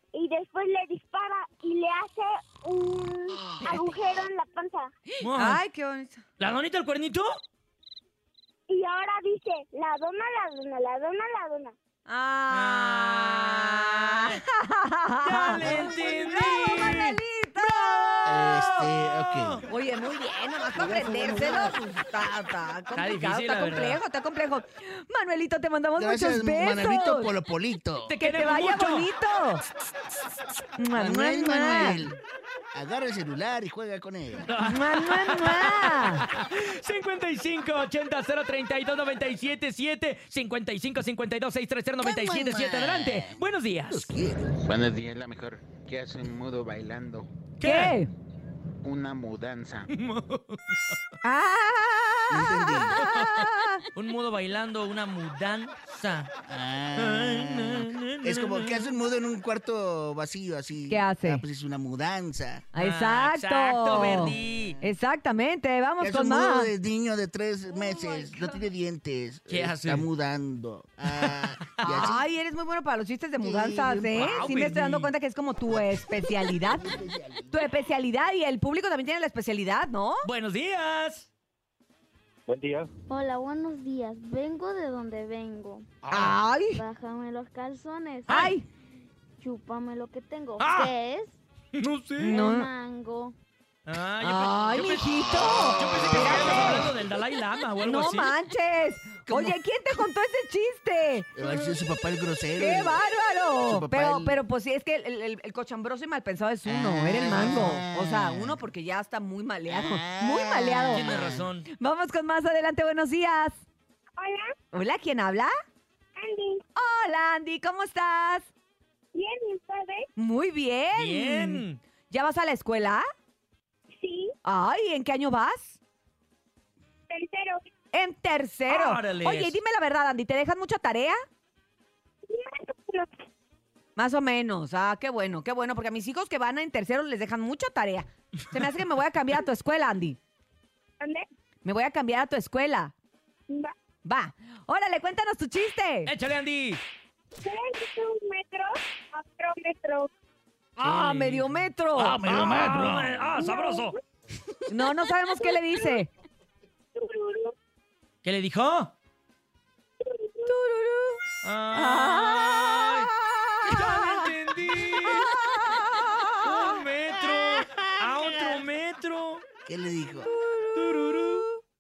y después le dispara y le hace un agujero en la panza. Ay, qué bonito. ¿La donita el cuernito? Y ahora dice, la dona, la dona, la dona, la dona. Ah. Ah. ¡Ya le entendí! ¡Bravo, Manuelito! Ah, Este, ok. Oye, muy bien, nomás para aprendérselo. Está, está complicado, difícil, está la verdad. complejo, está complejo. Manuelito, te mandamos Gracias, muchos besos. Manuelito Polopolito. ¡Te Que te queremos vaya mucho! bonito. Mua, Manuel, mua, mua. Manuel. Agarra el celular y juega con él. Mua, mua, mua. 55 80 032 97 7 55 52 630 97 7 Adelante. Buenos días. Los quiero. Buenos días, la mejor. ¿Qué hace un mudo bailando? ¿Qué? Una mudanza. No entendí. Ah. Un mudo bailando una mudanza. Ah, es como que hace un mudo en un cuarto vacío, así. ¿Qué hace? Ah, pues es una mudanza. Ah, Exacto. Exacto, Verdi. Exactamente, vamos Que hace con un mudo más. Oh de niño de tres meses, no tiene dientes. ¿Qué eh, hace? Está mudando. Ah, y así. Ay, eres muy bueno para los chistes de mudanzas, bien ¿eh? bravo, Sí me estoy dando baby. cuenta que es como tu especialidad. tu especialidad y el público también tiene la especialidad, ¿no? Buenos días. Buen día. Hola, buenos días. Vengo de donde vengo. Ah. Ay. Bájame los calzones. Ay. Chúpame lo que tengo. Ah. ¿Qué es? No sé. No. El mango. Ah, Ay, mijito. Yo pensé que estábamos hablando del Dalai Lama o algo No así. manches. Oye, ¿quién te contó ese chiste? Pero así es Eh, su papá el grosero. ¡Qué el- Su bárbaro! papá, Pero, el- Ah. pero pues sí, es que el, el- el cochambroso y mal pensado es uno, era el mango. O sea, uno porque ya está muy maleado. Muy maleado. Tiene Ah. razón. Vamos con más adelante, buenos días. Hola, Hola, ¿quién habla? Andy. Hola, Andy, ¿cómo estás? Bien, ¿y ustedes? Muy bien. Bien. ¿Ya vas a la escuela? Sí, Ay, ¿en qué año vas? tercero. En tercero. Órale. Oye, y dime la verdad, Andy, ¿te dejan mucha tarea? Más o menos. Ah, qué bueno, qué bueno, porque a mis hijos que van en tercero les dejan mucha tarea. Se me hace que me voy a cambiar a tu escuela, Andy. ¿Dónde? Me voy a cambiar a tu escuela. Va. Va. Órale, cuéntanos tu chiste. Échale, Andy. ¿Ustedes un metro? Otro metro. Ah, medio metro. medio metro. Ah, sabroso. No, no sabemos qué le dice. ¿Qué le dijo? Tururú. ¡Ay! Ah. ¡Ya lo entendí! ¡Un metro! ¡A otro metro! ¿Qué le dijo? Tururú.